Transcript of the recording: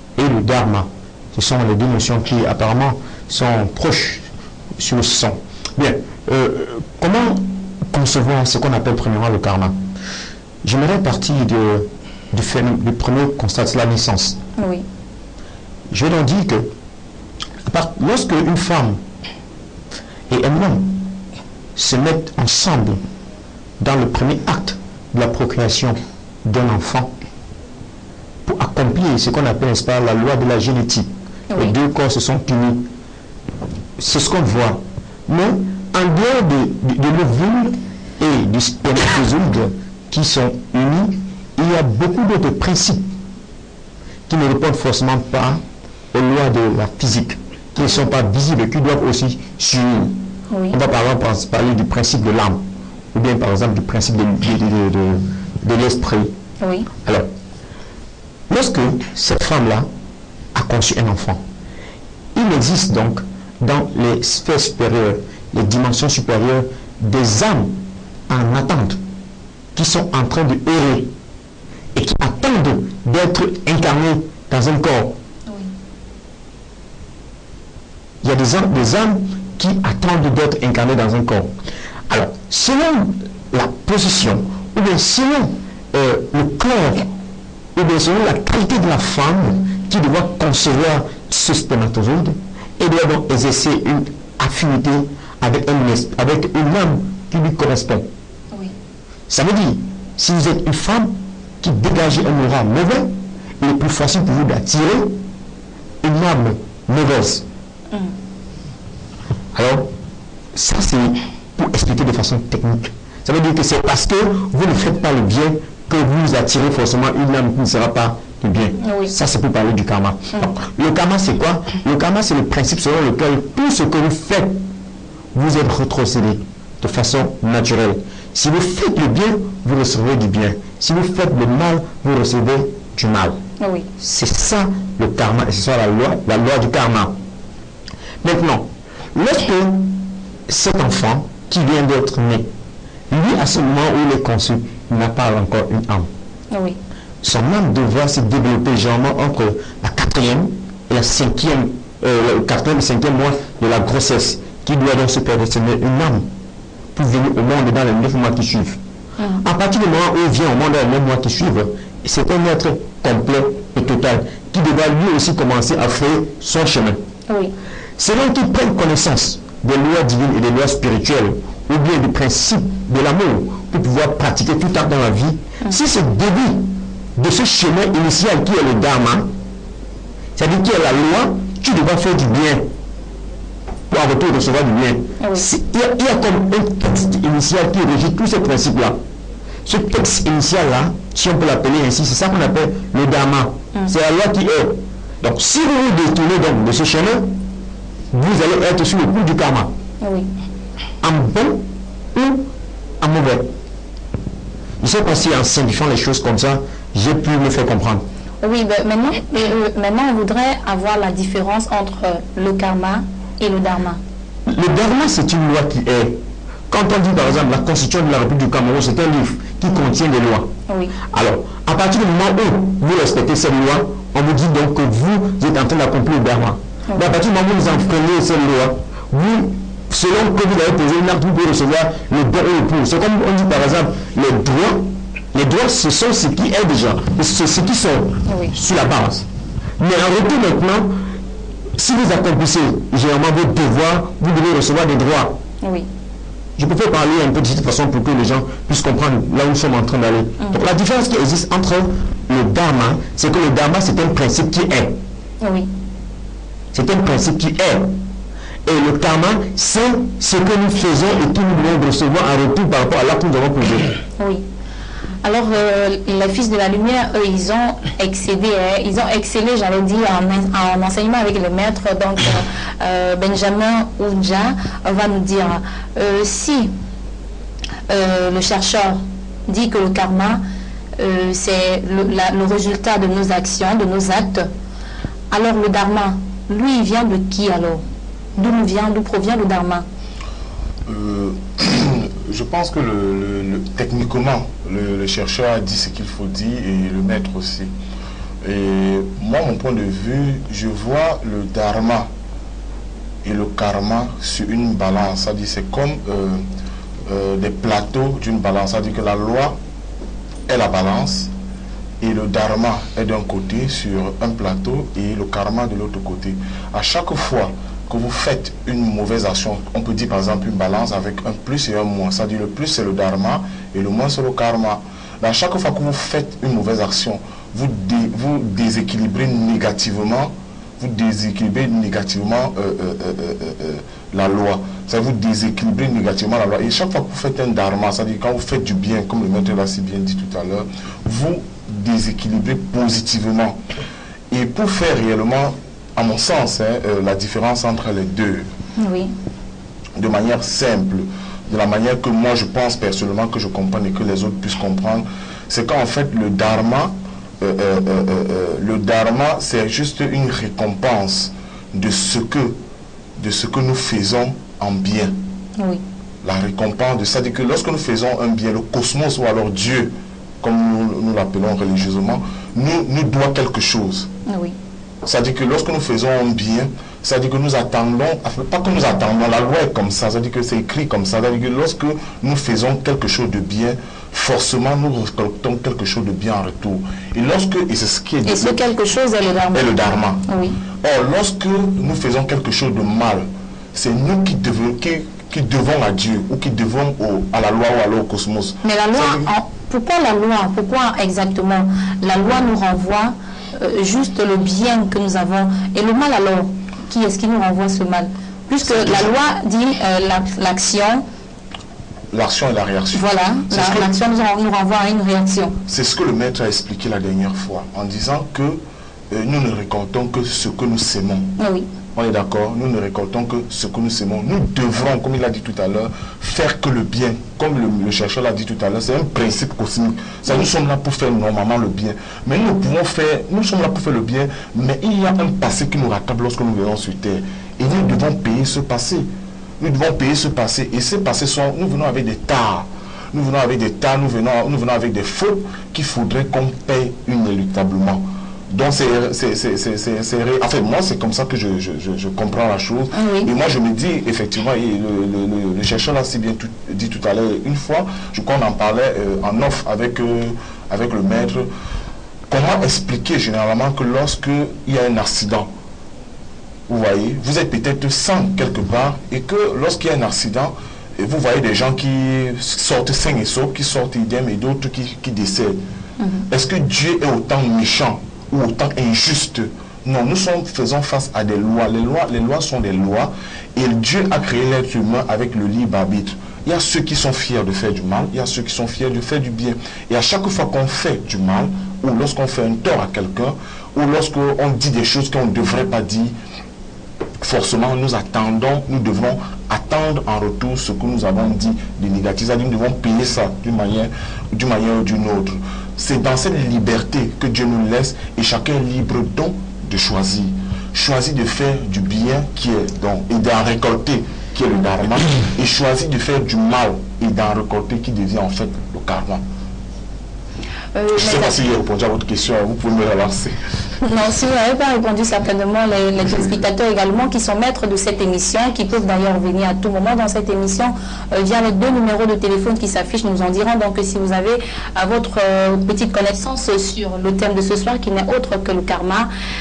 et le dharma. Ce sont les deux notions qui apparemment sont proches sur le son. Bien, euh, comment concevoir ce qu'on appelle premièrement le karma? J'aimerais partir de, du, du premier constat, c'est la naissance. Oui. Je vais donc dire que lorsque une femme et un homme se mettent ensemble dans le premier acte de la procréation d'un enfant pour accomplir ce qu'on appelle, n'est-ce pas, la loi de la génétique. Oui. Les deux corps se sont unis. C'est ce qu'on voit. Mais en dehors de, de, de l'ovule et du spermatozoïde qui sont unis, il y a beaucoup d'autres principes qui ne répondent forcément pas aux lois de la physique, qui ne sont pas visibles, qui doivent aussi suivre. Oui. On va par exemple parler du principe de l'âme, ou bien par exemple du principe de, de- de- de- de l'esprit. Oui. Alors, lorsque cette femme-là a conçu un enfant, il existe donc dans les sphères supérieures, les dimensions supérieures, des âmes en attente qui sont en train de errer et qui attendent d'être incarnées dans un corps. Il y a des âmes, des âmes qui attendent d'être incarnées dans un corps. Alors, selon la position, ou bien selon euh, le corps, ou bien selon la qualité de la femme qui doit concevoir ce spermatozoïde, elle doit donc exercer une affinité avec, un avec une âme qui lui correspond. Oui. Ça veut dire, si vous êtes une femme qui dégage un aura mauvais, il est plus facile pour vous d'attirer une âme mauvaise. Alors, ça c'est pour expliquer de façon technique. Ça veut dire que c'est parce que vous ne faites pas le bien que vous attirez forcément une âme qui ne sera pas du bien. Oui. Ça c'est pour parler du karma. Donc, le karma c'est quoi? Le karma c'est le principe selon lequel tout ce que vous faites, vous êtes retrocédé de façon naturelle. Si vous faites le bien, vous recevez du bien. Si vous faites le mal, vous recevez du mal. Oui. C'est ça le karma, et c'est ça la loi, la loi du karma. Maintenant, lorsque cet enfant qui vient d'être né, lui, à ce moment où il est conçu, il n'a pas encore une âme. Oui. Son âme devra se développer généralement entre la quatrième et la cinquième, euh, le quatrième et cinquième mois de la grossesse, qui doit donc se prédestiner une âme pour venir au monde dans les neuf mois qui suivent. À partir du moment où il vient au monde dans les neuf mois qui suivent, c'est un être complet et total qui devra lui aussi commencer à faire son chemin. Oui. Selon qu'ils prennent connaissance des lois divines et des lois spirituelles, ou bien du principe de l'amour, pour pouvoir pratiquer tout acte dans la vie, si ce début de ce chemin initial qui est le dharma, c'est-à-dire qui est la loi, tu devras faire du bien pour en retour recevoir du bien. Oui. C'est- Il y, a, il y a comme un texte initial qui régit tous ces principes-là. Ce texte initial-là, si on peut l'appeler ainsi, c'est ça qu'on appelle le dharma. C'est la loi qui est. Donc, si vous vous détournez donc de ce chemin, vous allez être sur le coup du karma, Oui. en bon ou en mauvais. Je sais pas si en simplifiant les choses comme ça, j'ai pu me faire comprendre. Oui, ben, maintenant, euh, maintenant, on voudrait avoir la différence entre euh, le karma et le dharma. Le dharma, c'est une loi qui est. Quand on dit par exemple la Constitution de la République du Cameroun, c'est un livre qui contient des lois. Oui. Alors, à partir du moment où vous respectez cette loi, on vous dit donc que vous êtes en train d'accomplir le dharma. Mais à partir du moment où vous enfreignez cette loi, vous, selon que vous avez posé une acte, vous pouvez recevoir le bon ou le pour. C'est comme on dit par exemple, les droits, les droits, ce sont ce qui est déjà, c'est ce qui sont Oui. sur la base. Mais en retour maintenant, si vous accomplissez généralement vos devoirs, vous devez recevoir des droits. Oui. Je peux faire parler un peu de cette façon pour que les gens puissent comprendre là où nous sommes en train d'aller. Donc la différence qui existe entre le dharma, c'est que le dharma c'est un principe qui est. Oui. C'est un principe qui est. Et le karma, c'est ce que nous faisons et que nous devons recevoir en retour par rapport à l'acte que nous avons posé. Oui. Alors, euh, les fils de la lumière, eux, ils ont excédé, hein, ils ont excellé, j'allais dire, en, en enseignement avec les maîtres. Donc, euh, euh, Benjamin Oudja va nous dire si le chercheur dit que le karma, c'est le, résultat de nos actions, de nos actes. Alors le dharma, lui, il vient de qui alors? D'où vient, d'où provient le dharma? Euh, Je pense que techniquement, le, chercheur a dit ce qu'il faut dire et le maître aussi. Et moi, mon point de vue, je vois le dharma et le karma sur une balance. C'est comme euh, des plateaux d'une balance. C'est-à-dire que la loi est la balance et le dharma est d'un côté sur un plateau et le karma de l'autre côté. À chaque fois que vous faites une mauvaise action, on peut dire par exemple une balance avec un plus et un moins. C'est-à-dire le plus c'est le dharma et le moins c'est le karma. à chaque fois que vous faites une mauvaise action, vous, vous déséquilibrez négativement vous déséquilibrez négativement euh, euh, euh, la loi. Ça vous déséquilibrez négativement la loi. Et chaque fois que vous faites un dharma, c'est-à-dire quand vous faites du bien, comme le maître l'a si bien dit tout à l'heure, vous déséquilibrez positivement. Et pour faire réellement, à mon sens, hein, la différence entre les deux, oui. de manière simple, de la manière que moi je pense personnellement que je comprends et que les autres puissent comprendre, c'est qu'en fait le dharma, euh, euh, euh, le dharma, c'est juste une récompense de ce que, de ce que nous faisons en bien. Oui. La récompense de ça, c'est que lorsque nous faisons un bien, le cosmos ou alors Dieu, comme nous, l'appelons religieusement, nous, nous doit quelque chose. Oui. C'est-à-dire que lorsque nous faisons un bien, c'est-à-dire que nous attendons, pas que nous attendons, la loi est comme ça, c'est-à-dire que c'est écrit comme ça, c'est-à-dire que lorsque nous faisons quelque chose de bien, forcément nous récoltons quelque chose de bien en retour. Et lorsque, et c'est ce qui est... Et ce quelque chose est le dharma. Est le dharma. Oui. Or, lorsque nous faisons quelque chose de mal, c'est nous qui devons, qui, devons à Dieu ou qui devons à la loi ou à au cosmos. Mais la loi, pourquoi la loi Pourquoi exactement La loi nous renvoie euh, juste le bien que nous avons. Et le mal alors, qui est-ce qui nous renvoie ce mal? Puisque la loi dit euh, l'action l'action et la réaction. Voilà, l'action nous, renvoie à une réaction. C'est ce que le maître a expliqué la dernière fois, en disant que euh, nous ne récoltons que ce que nous sémons. Ah oui. On est d'accord, nous ne récoltons que ce que nous sémons. Nous devrons, comme il a dit tout à l'heure, faire que le bien, comme le, chercheur l'a dit tout à l'heure, c'est un principe cosmique. Ça, nous sommes là pour faire normalement le bien. Mais nous pouvons faire, nous sommes là pour faire le bien, mais il y a un passé qui nous rattrape lorsque nous venons sur terre. Et nous devons payer ce passé nous devons payer ce passé. Et ce passé sont, nous venons avec des tares. Nous venons avec des tares, nous venons, nous venons avec des fautes qu'il faudrait qu'on paye inéluctablement. Donc, c'est, fait, moi, c'est comme ça que je, comprends la chose. Ah et moi, je me dis, effectivement, le, chercheur l'a si bien dit tout à l'heure, une fois, je crois qu'on en parlait euh, en off avec, euh, avec le maître, comment expliquer généralement que lorsqu'il y a un accident, vous voyez, vous êtes peut-être sans quelque part et que lorsqu'il y a un accident, vous voyez des gens qui sortent sains et saufs, qui sortent idem et d'autres qui, décèdent. Mhm. Est-ce que Dieu est autant méchant ou autant injuste Non, nous sommes faisons face à des lois. Les lois, les lois sont des lois et Dieu a créé l'être humain avec le libre arbitre. Il y a ceux qui sont fiers de faire du mal, il y a ceux qui sont fiers de faire du bien. Et à chaque fois qu'on fait du mal, ou lorsqu'on fait un tort à quelqu'un, ou lorsqu'on dit des choses qu'on ne devrait pas dire, forcément nous attendons, nous devons attendre en retour ce que nous avons dit de négatif. nous devons payer ça d'une manière, d'une manière ou d'une autre. C'est dans cette liberté que Dieu nous laisse et chacun est libre donc de choisir. Choisir de faire du bien qui est donc et d'en récolter qui est le dharma et choisir de faire du mal et d'en récolter qui devient en fait le karma. Euh, je ne sais pas si j'ai répondu à votre question, vous pouvez me relancer. Non, si vous n'avez pas répondu, certainement les, les spectateurs également qui sont maîtres de cette émission, qui peuvent d'ailleurs venir à tout moment dans cette émission euh, via les deux numéros de téléphone qui s'affichent, nous en dirons. Donc si vous avez à votre euh, petite connaissance sur le thème de ce soir qui n'est autre que le karma